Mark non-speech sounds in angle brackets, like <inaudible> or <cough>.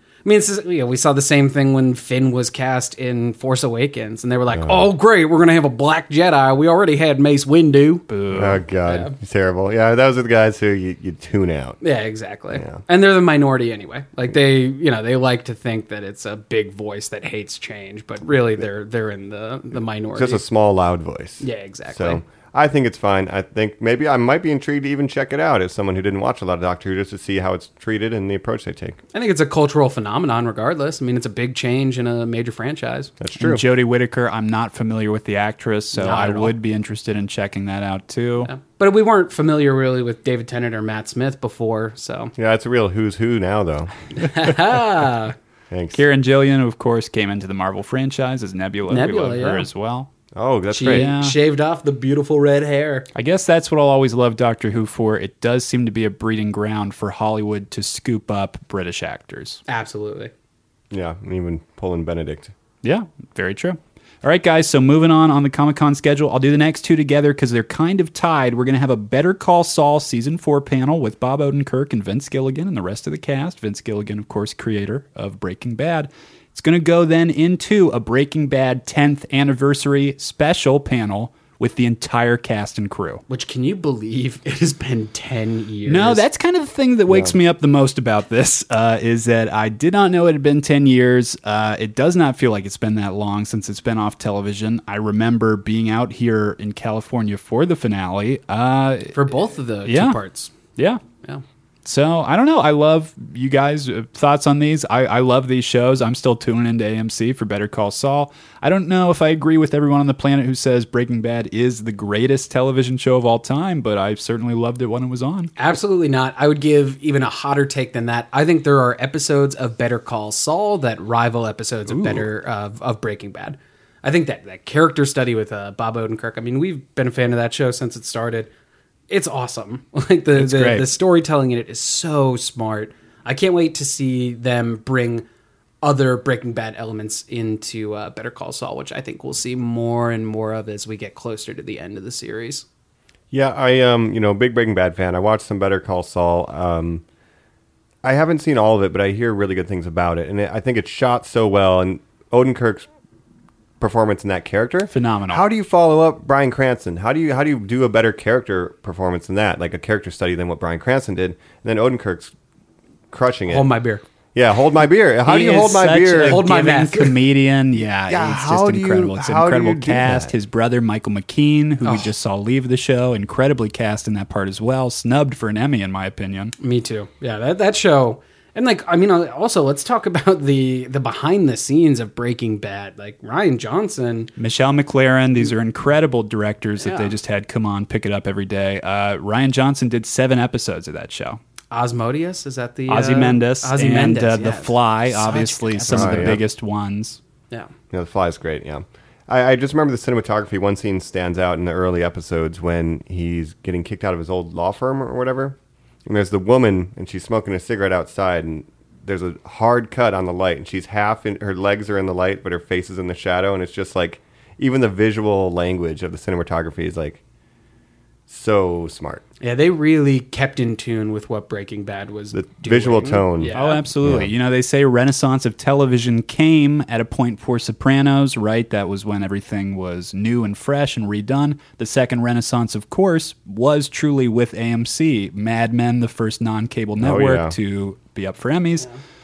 I mean, it's just, you know, we saw the same thing when Finn was cast in Force Awakens, and they were like, "Oh, great, we're gonna have a black Jedi. We already had Mace Windu." Oh god, it's terrible. Yeah, those are the guys who you, you tune out. Yeah, exactly. And they're the minority anyway. Like they, you know, they like to think that it's a big voice that hates change, but really they're they're in the the minority. Just a small, loud voice. Yeah, exactly. So I think it's fine. I think maybe I might be intrigued to even check it out as someone who didn't watch a lot of Doctor Who just to see how it's treated and the approach they take. I think it's a cultural phenomenon, regardless. I mean, it's a big change in a major franchise. That's true. And Jodie Whittaker, I'm not familiar with the actress, so Not I at all. would be interested in checking that out too. But we weren't familiar really with David Tennant or Matt Smith before, so yeah, it's a real who's who now, though. Thanks. Kieran Gillian, of course, came into the Marvel franchise as Nebula. Nebula, we love her yeah. as well. Oh, that's she great. Yeah. shaved off the beautiful red hair. I guess that's what I'll always love Doctor Who for. It does seem to be a breeding ground for Hollywood to scoop up British actors. Absolutely. Yeah, and even Poland Benedict. Yeah, very true. All right, guys. So moving on on the Comic Con schedule, I'll do the next two together because they're kind of tied. We're going to have a Better Call Saul season four panel with Bob Odenkirk and Vince Gilligan and the rest of the cast. Vince Gilligan, of course, creator of Breaking Bad. It's going to go then into a Breaking Bad 10th anniversary special panel with the entire cast and crew. Which can you believe? <laughs> It has been ten years. No, that's kind of the thing that wakes me up the most about this uh, is that I did not know it had been 10 years. Uh, it does not feel like it's been that long since it's been off television. I remember being out here in California for the finale. Uh, for both of the Yeah. two parts. yeah. Yeah. So I don't know. I love you guys' uh, thoughts on these. I, I love these shows. I'm still tuning into AMC for Better Call Saul. I don't know if I agree with everyone on the planet who says Breaking Bad is the greatest television show of all time, but I certainly loved it when it was on. Absolutely not. I would give even a hotter take than that. I think there are episodes of Better Call Saul that rival episodes of Better of, of Breaking Bad. I think that that character study with uh, Bob Odenkirk. I mean, we've been a fan of that show since it started. It's awesome. <laughs> Like the the, great. the storytelling in it is so smart. I can't wait to see them bring other Breaking Bad elements into uh, Better Call Saul, which I think we'll see more and more of as we get closer to the end of the series. Yeah, I am, you know, big Breaking Bad fan. I watched some Better Call Saul. Um, I haven't seen all of it, but I hear really good things about it. And it, I think it's shot so well. And Odenkirk's performance in that character Phenomenal. How do you follow up Brian Cranston? How do you how do you do a better character performance than that? Like a character study than what Brian Cranston did. And then Odenkirk's crushing it. Hold my beer. yeah, hold my beer. How do He you is hold my such beer? a Hold my given mask. comedian. Yeah, Yeah, it's how just do you- incredible. it's an how do incredible you do cast. that? His brother Michael McKean, Oh. who we just saw leave the show, incredibly cast in that part as well. Snubbed for an Emmy, in my opinion. Me too. Yeah, that that show. And like, I mean, uh, also let's talk <laughs> about the the behind the scenes of Breaking Bad. Like Ryan Johnson, Michelle McLaren. These are incredible directors that they Yeah. just had come on, pick it up every day. Uh, Ryan Johnson did seven episodes of that show. Ozymandias is that the Ozymandias Uh, and Ozymandias, uh, The yes. Fly, Such obviously good some of episode. the Oh, yeah. biggest ones. Yeah, You know, the fly's great. Yeah, I, I just remember the cinematography. One scene stands out in the early episodes when he's getting kicked out of his old law firm or whatever, and there's the woman and she's smoking a cigarette outside, and there's a hard cut on the light, and she's half in her legs are in the light, but her face is in the shadow, and it's just like even the visual language of the cinematography is like so smart. yeah. They really kept in tune with what Breaking Bad was. The visual tone. Yeah. Oh, absolutely. You know, they say renaissance of television came at a point for Sopranos, right? That was when everything was new and fresh and redone. The second renaissance, of course, was truly with AMC, Mad Men, the first non-cable network yeah. to be up for Emmys.